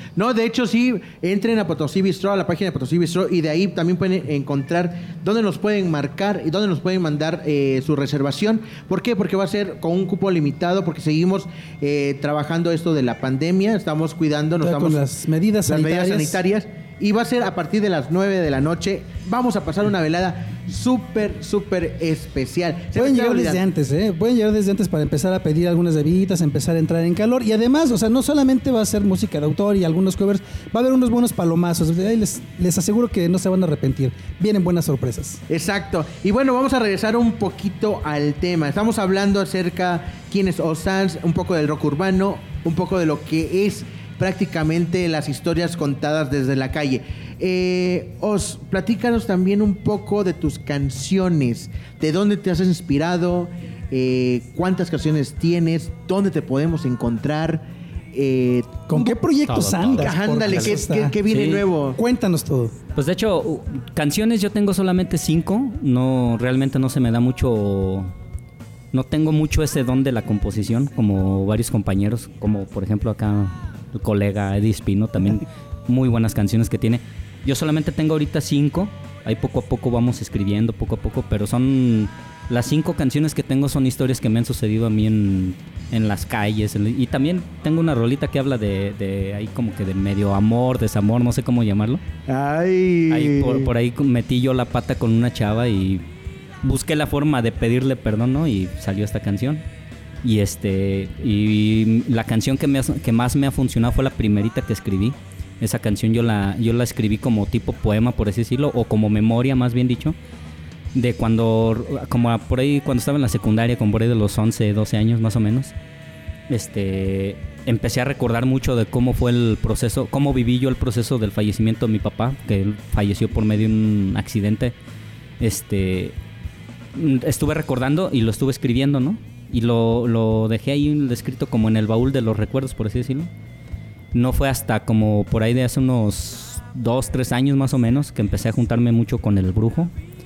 No, de hecho sí, entren a Potosí Bistro, a la página de Potosí Bistro y de ahí también pueden encontrar dónde nos pueden marcar y dónde nos pueden mandar eh, su reservación. ¿Por qué? Porque va a ser con un cupo limitado porque seguimos eh, trabajando esto de la pandemia, estamos cuidando, nos estamos las medidas las medidas sanitarias. y va a ser a partir de las 9 de la noche. Vamos a pasar una velada súper, súper especial. Se Pueden llegar desde antes, ¿eh? Pueden llegar desde antes para empezar a pedir algunas bebidas, empezar a entrar en calor. Y además, o sea, no solamente va a ser música de autor y algunos covers, va a haber unos buenos palomazos. Les, les aseguro que no se van a arrepentir. Vienen buenas sorpresas. Exacto. Y bueno, vamos a regresar un poquito al tema. Estamos hablando acerca quién es Osans, un poco del rock urbano, un poco de lo que es prácticamente las historias contadas desde la calle. Eh, Os, platícanos también un poco de tus canciones, de dónde te has inspirado, eh, cuántas canciones tienes, dónde te podemos encontrar. eh, ¿Con qué proyectos Todo, todo. andas? ándale, Porque ¿qué, viene Sí. nuevo? Cuéntanos todo. Pues de hecho, canciones yo tengo solamente cinco. No, realmente no se me da mucho. No tengo mucho ese don de la composición, como varios compañeros, como por ejemplo acá colega Eddie Espino, también muy buenas canciones que tiene. Yo solamente tengo ahorita cinco. Ahí poco a poco vamos escribiendo, poco a poco, pero son las cinco canciones que tengo son historias que me han sucedido a mí en, en las calles. y también tengo una rolita que habla de, de ahí como que de medio amor, desamor, no sé cómo llamarlo. Ay. Ahí por, por ahí metí yo la pata con una chava y busqué la forma de pedirle perdón, ¿no? Y salió esta canción. Y este y la canción que, me que más me ha funcionado fue la primerita que escribí. Esa canción yo la yo la escribí como tipo poema, por así decirlo, o como memoria, más bien dicho, de cuando como por ahí cuando estaba en la secundaria, como por ahí de los 11, 12 años más o menos. Este empecé a recordar mucho de cómo fue el proceso, cómo viví yo el proceso del fallecimiento de mi papá, que falleció por medio de un accidente. Este mm, estuve recordando y lo estuve escribiendo, ¿no? Y lo, lo dejé ahí escrito como en el baúl de los recuerdos, por así decirlo. No fue hasta como por ahí de hace unos dos, tres años más o menos que empecé a juntarme mucho con el brujo.